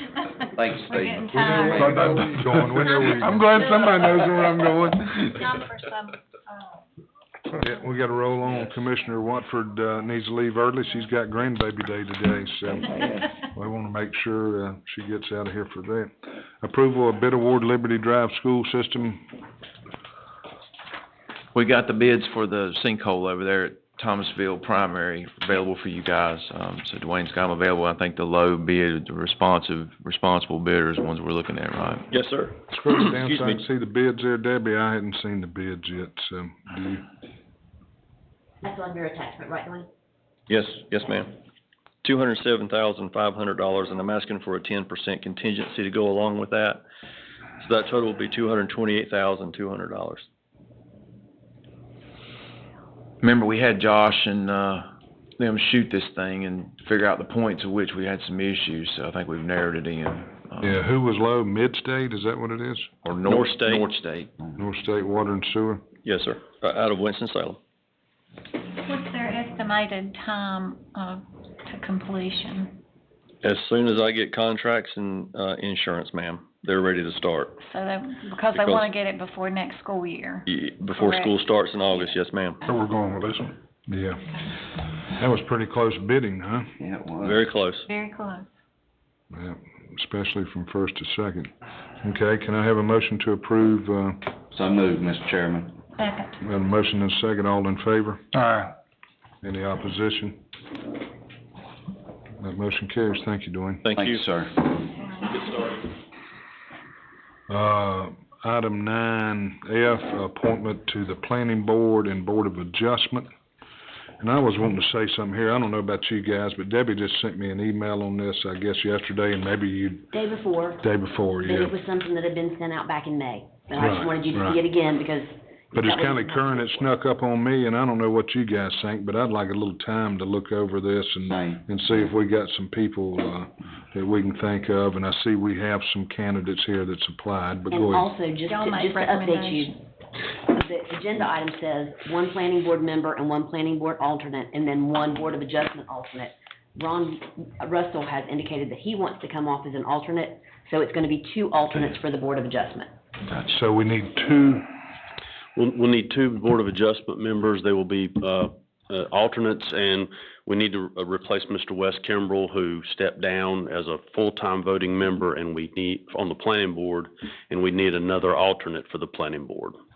Thanks, We're Steve. getting Where tired. are we Going, where are we? I'm glad somebody knows where I'm going. Time for some, uh, Yeah, we gotta roll on. Commissioner Watford, uh, needs to leave early. She's got grandbaby day today, so we wanna make sure, uh, she gets out of here for that. Approval of bid award Liberty Drive School System. We got the bids for the sinkhole over there at Thomasville Primary available for you guys. Um, so Dwayne's got 'em available. I think the low bid, the responsive, responsible bidders, ones we're looking at, right? Yes, sir. Scroll down, Excuse so I can me. see the bids there. Debbie, I hadn't seen the bids yet, so, do you? That's on your attachment, right, Dwayne? Yes, yes, ma'am. Two hundred seven thousand five hundred dollars, and I'm asking for a ten percent contingency to go along with that. So that total will be two hundred twenty-eight thousand two hundred dollars. Remember, we had Josh and, uh, them shoot this thing and figure out the points at which we had some issues, so I think we've narrowed it in. Um, Yeah, who was low? Midstate, is that what it is? Or North North, State. North State. North State Water and Sewer? Yes, sir, Uh, out of Winston-Salem. what's their estimated time of, to completion? As soon as I get contracts and, uh, insurance, ma'am, they're ready to start. So that, because they Because- wanna get it before next school year. Y- E, Before Correct. school starts in August, yes, ma'am. Where we're going with this one. Yeah. That was pretty close bidding, huh? Yeah, it was. Very close. Very close. Yeah, especially from first to second. Okay, can I have a motion to approve, uh, So moved, Mr. Chairman. Second. We have a motion and a second, all in favor? Aye. Any opposition? That motion carries, thank you, Dwayne. Thank Thank you, you. sir. Uh, item nine F, appointment to the planning board and board of adjustment. And I was wanting to say something here, I don't know about you guys, but Debbie just sent me an email on this, I guess yesterday, and maybe you, Day before, day before, But yeah. it was something that had been sent out back in May. And I Right, just wanted you to right. see it again because. But that it's kinda was- current, it snuck up on me, and I don't know what you guys think, but I'd like a little time to look over this and Same. and see if we got some people, uh, that we can think of, and I see we have some candidates here that's applied, but And go ahead. also, just Y'all to, make just to update you, recommendations. the agenda item says one planning board member and one planning board alternate, and then one board of adjustment alternate. Ron Russell has indicated that he wants to come off as an alternate, so it's gonna be two alternates for the board of adjustment. So we need two, We'll, we'll need two Board of Adjustment members. They will be, uh, uh, alternates, and we need to uh, replace Mr. Wes Kimbrell, who stepped down as a full-time voting member, and we need, on the Planning Board, and we need another alternate for the Planning Board.